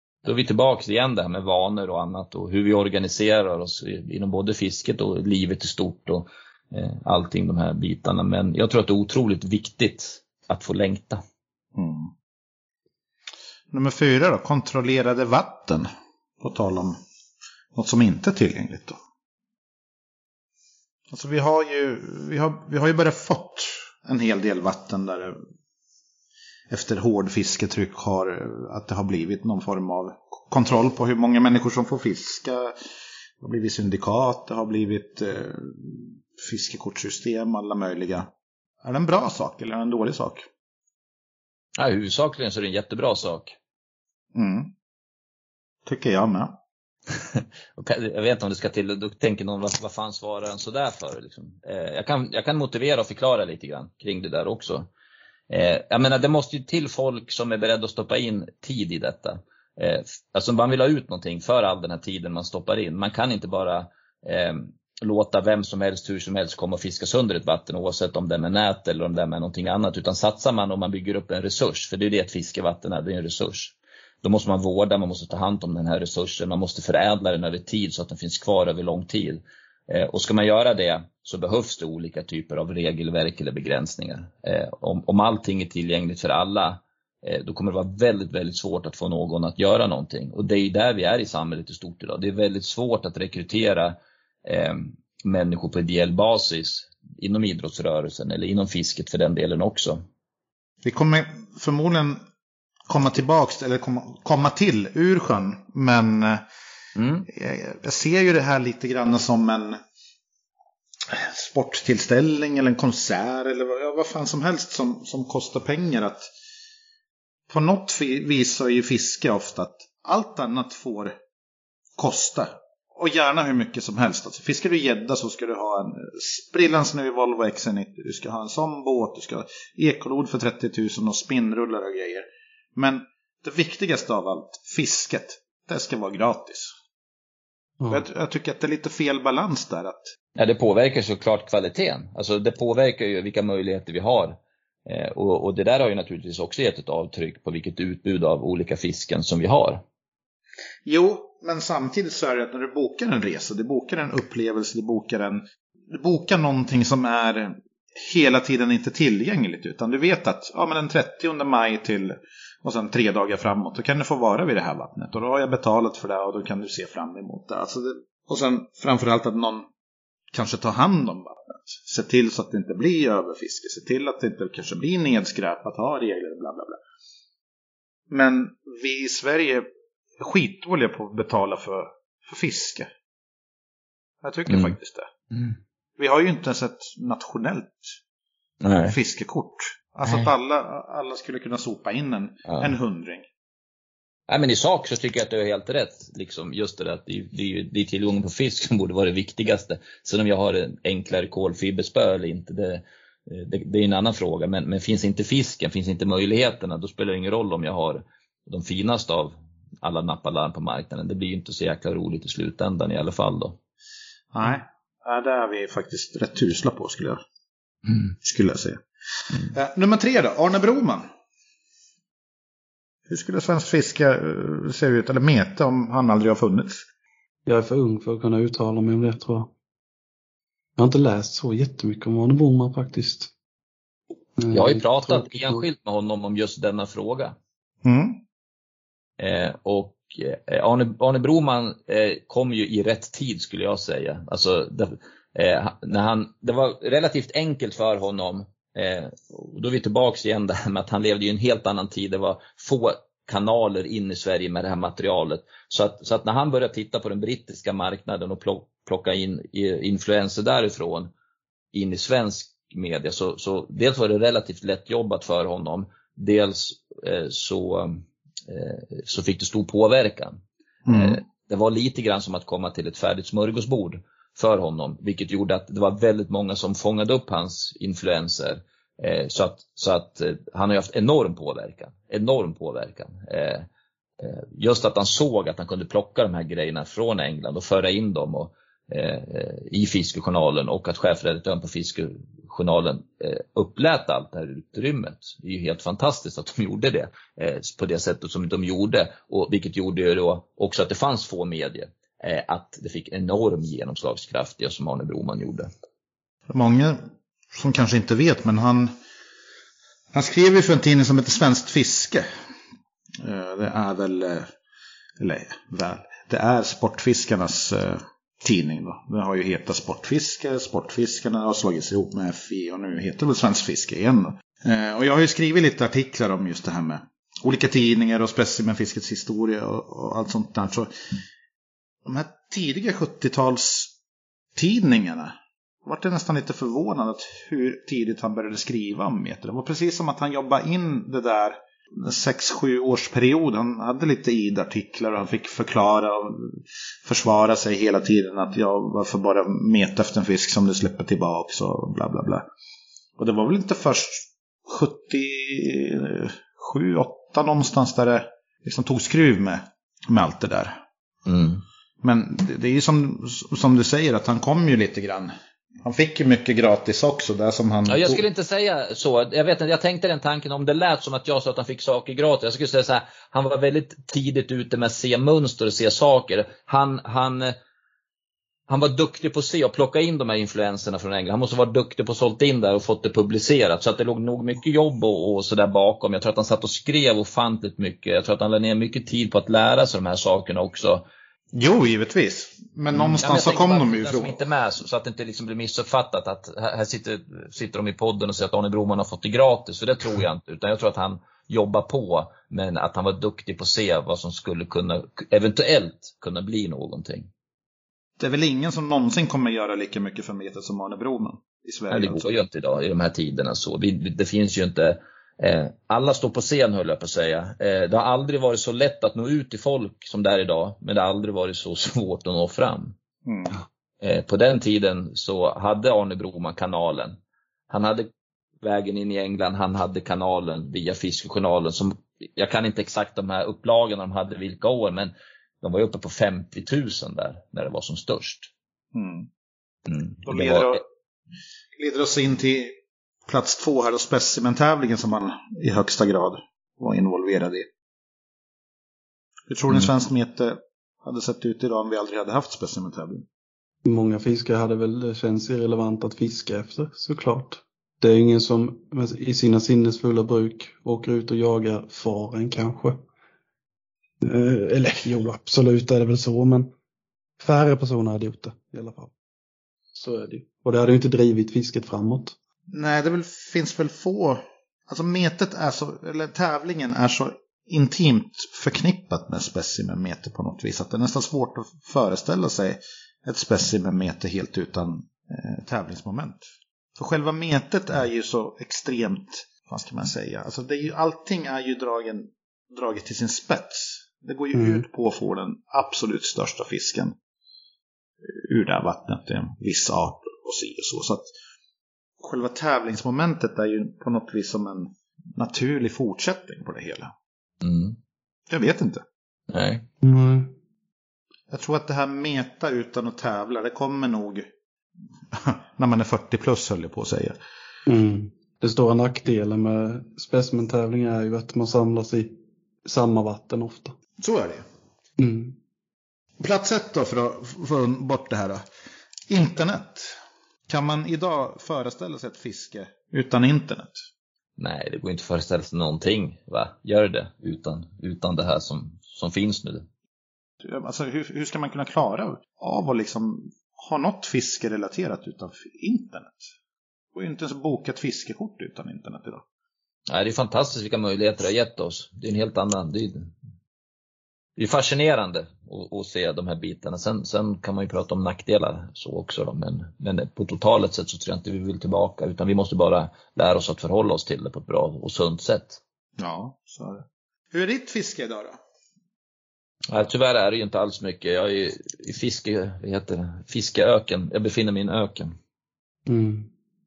då är vi tillbaka igen det här med vanor och annat och hur vi organiserar oss inom både fisket och livet i stort och eh, allting de här bitarna. Men jag tror att det är otroligt viktigt att få längta. Mm. Nummer fyra då, kontrollerade vatten. På tal om något som inte är tillgängligt då. Alltså vi har ju, vi har, vi har ju börjat fått en hel del vatten där efter hård fisketryck har, att det har blivit någon form av kontroll på hur många människor som får fiska. Det har blivit syndikat, det har blivit eh, fiskekortssystem, alla möjliga. Är det en bra sak eller är det en dålig sak? Ja, huvudsakligen så är det en jättebra sak. Mm. Tycker jag med. jag vet inte om det ska till, då tänker någon vad, vad fan svarar han sådär för? Liksom. Eh, jag, kan, jag kan motivera och förklara lite grann kring det där också. Eh, jag menar det måste ju till folk som är beredda att stoppa in tid i detta. Eh, alltså man vill ha ut någonting för all den här tiden man stoppar in. Man kan inte bara eh, låta vem som helst, hur som helst komma och fiska sönder ett vatten oavsett om det är med nät eller om det är med någonting annat. Utan satsar man och man bygger upp en resurs, för det är det ett fiskevatten är, det är en resurs. Då måste man vårda, man måste ta hand om den här resursen, man måste förädla den över tid så att den finns kvar över lång tid. Eh, och ska man göra det så behövs det olika typer av regelverk eller begränsningar. Eh, om, om allting är tillgängligt för alla, eh, då kommer det vara väldigt, väldigt svårt att få någon att göra någonting. Och det är där vi är i samhället i stort idag. Det är väldigt svårt att rekrytera eh, människor på ideell basis inom idrottsrörelsen eller inom fisket för den delen också. Vi kommer förmodligen komma tillbaks eller komma, komma till ur sjön. Men mm. jag, jag, ser ju det här lite grann som en sporttillställning eller en konsert eller vad, vad fan som helst som, som kostar pengar. Att på något vis så är ju fiske ofta att allt annat får kosta. Och gärna hur mycket som helst. Alltså, fiskar du gädda så ska du ha en sprillans ny Volvo XC90. Du ska ha en sån båt, du ska ha ekolod för 30 000 och spinnrullar och grejer. Men det viktigaste av allt, fisket, det ska vara gratis. Mm. Jag, jag, tycker att det är lite fel balans där. Att... Ja, det påverkar såklart kvaliteten. Alltså det påverkar ju vilka möjligheter vi har. Eh, och, och, det där har ju naturligtvis också gett ett avtryck på vilket utbud av olika fisken som vi har. Jo, men samtidigt så är det att när du bokar en resa, du bokar en upplevelse, du bokar en... Du bokar någonting som är hela tiden inte tillgängligt utan du vet att ja, men den 30 maj till och sen tre dagar framåt då kan du få vara vid det här vattnet och då har jag betalat för det och då kan du se fram emot det. Alltså det och sen framförallt att någon kanske tar hand om vattnet. Se till så att det inte blir överfiske, se till att det inte kanske blir nedskräpat, ha regler bla bla bla. Men vi i Sverige skitdåliga på att betala för, för fiske. Jag tycker mm. faktiskt det. Mm. Vi har ju inte ens ett nationellt Nej. fiskekort. Alltså Nej. att alla, alla skulle kunna sopa in en, ja. en hundring. Nej, men i sak så tycker jag att du är helt rätt. Liksom just det där att det, det, det är tillgången på fisk som borde vara det viktigaste. Sen om jag har en enklare kolfiberspö eller inte, det, det, det, är en annan fråga. Men, men finns inte fisken, finns inte möjligheterna, då spelar det ingen roll om jag har de finaste av alla nappalarm på marknaden. Det blir ju inte så jäkla roligt i slutändan i alla fall då. Nej, ja, det är vi faktiskt rätt usla på skulle jag, Mm. skulle jag säga. Eh, nummer tre då, Arne Broman. Hur skulle svensk fiske eh, se ut, eller mete, om han aldrig har funnits? Jag är för ung för att kunna uttala mig om det tror jag. Jag har inte läst så jättemycket om Arne Boman faktiskt. Eh, Jag har ju pratat tråkigt nog. enskilt med honom om just denna fråga. Mm. Eh, och eh, Arne, Arne Broman eh, kom ju i rätt tid skulle jag säga. Alltså, det, eh, när han, det var relativt enkelt för honom. Eh, och då är vi tillbaks igen där med att han levde i en helt annan tid. Det var få kanaler in i Sverige med det här materialet. Så att, så att när han började titta på den brittiska marknaden och plocka in influenser därifrån in i svensk media så, så dels var det relativt lätt jobbat för honom. Dels eh, så, så fick det stor påverkan. Mm. Eh, Det var lite grann som att komma till ett färdigt smörgåsbord för honom, vilket gjorde att det var väldigt många som fångade upp hans influenser. Eh, Så att, så att eh, han har haft enorm påverkan. Enorm påverkan. Eh, eh, Just att han såg att han kunde plocka de här grejerna från England och föra in dem och, eh, eh, Eh, i Fiskejournalen och att chefredaktören på Fiskejournalen eh, upplät allt det här utrymmet. Det är ju helt fantastiskt att de gjorde det eh, på det sättet som de gjorde. Och vilket gjorde ju då också att det fanns få medier. Att det fick enorm genomslagskraft, det som Arne Broman gjorde. Många som kanske inte vet, men han, han skrev ju för en tidning som heter Svenskt Fiske. Det är väl, eller väl, det är Sportfiskarnas tidning då. Den har ju hetat Sportfiske, Sportfiskarna har slagits ihop med FI och nu heter det väl Svenskt Fiske igen då. Eh, Och jag har ju skrivit lite artiklar om just det här med olika tidningar och specimenfiskets historia och, och allt sånt där. Så de här tidiga 70-talstidningarna vart jag nästan lite förvånad att hur tidigt han började skriva om meter. Det var precis som att han jobbade in det där en sex sju års period. Han hade lite id-artiklar och han fick förklara och försvara sig hela tiden. Att jag varför bara meta efter en fisk som du släpper tillbaks och bla bla bla. Och det var väl inte först 77, 8 någonstans där det liksom tog skruv med, med allt det där. Mm. Men det, det är ju som, som du säger att han kom ju lite grann. Han fick ju mycket gratis också där som han... Ja, jag skulle inte säga så. Jag vet jag tänkte den tanken om det lät som att jag sa att han fick saker gratis. Jag skulle säga så här, han var väldigt tidigt ute med att se mönster och se saker. Han, han, han var duktig på att se och plocka in de här influenserna från England. Han måste vara duktig på att sålt in där och fått det publicerat. Så att det låg nog mycket jobb och, och sådär bakom. Jag tror att han satt och skrev ofantligt mycket. Jag tror att han lade ner mycket tid på att lära sig de här sakerna också. Jo, givetvis. Men någonstans Mm. Ja, så men jag kom de ju den som ifrån. inte med så, så att det inte liksom blir missuppfattat att här sitter, sitter de i podden och säger att Arne Broman har fått det gratis. För det tror jag inte. Utan jag tror att han jobbar på. Men att han var duktig på att se vad som skulle kunna, eventuellt kunna bli någonting. Det är väl ingen som någonsin kommer göra lika mycket för meter som Arne Broman i Nej, Sverige. det går ju inte idag i de här tiderna så. Det finns ju inte alla står på scen höll jag på att säga. Eh, det har aldrig varit så lätt att nå ut till folk som det är idag. Men det har aldrig varit så svårt att nå fram. Mm. Eh, på den tiden så hade Arne Broman kanalen. Han hade vägen in i England, han hade kanalen via Fiskejournalen. Som, jag kan inte exakt de här upplagorna de hade vilka år, men de var ju uppe på 50 000 där när det var som störst. Mm. Mm. Då Det leder, var, leder oss in till plats två här och specimentävlingen som han i högsta grad var involverad i. Hur tror ni Mm. svensk mete hade sett ut idag om vi aldrig hade haft specimentävling? Många fiskare hade väl det känns irrelevant att fiska efter såklart. Det är ingen som i sina sinnesfulla bruk åker ut och jagar faren kanske. Eh, eller jo, absolut är det väl så, men färre personer hade gjort det i alla fall. Så är det ju. Och det hade ju inte drivit fisket framåt. Nej, det väl, finns väl få. Alltså metet är så, eller tävlingen är så intimt förknippat med specimenmeter på något vis. Att det är nästan svårt att föreställa sig ett specimenmeter helt utan eh, tävlingsmoment. För själva metet är ju så extremt, vad ska man säga, alltså det är ju, allting är ju dragen, draget till sin spets. Det går ju Mm. ut på att få den absolut största fisken ur det här vattnet, en viss art och si och så. så att själva tävlingsmomentet är ju på något vis som en naturlig fortsättning på det hela. mm. Jag vet inte. Nej. Nej. Jag tror att det här meta utan att tävla, det kommer nog när man är 40 plus höll jag på att säga. Mm. Den stora nackdelen med specimentävling är ju att man samlas i samma vatten ofta. Så är det Mm. Plats ett då för att få bort det här då. Internet. Kan man idag föreställa sig ett fiske utan internet? Nej, det går inte att föreställa sig någonting. Va? Gör det utan, utan det här som, som finns nu. Alltså, hur, hur ska man kunna klara av att liksom ha något fiske relaterat utan internet? Det går ju inte ens att boka ett fiskekort utan internet idag. Nej, det är fantastiskt vilka möjligheter det har gett oss. Det är en helt annan, det är, det är fascinerande att, se de här bitarna. Sen, sen kan man ju prata om nackdelar så också då, men, men på totalt sätt så tror jag inte vi vill tillbaka utan vi måste bara lära oss att förhålla oss till det på ett bra och sunt sätt. Ja, så är det. Hur är ditt fiske idag då? Nej, tyvärr är det ju inte alls mycket. Jag är i, i fiske, vad heter det? fiskeöken. Jag befinner mig i en öken. Mm.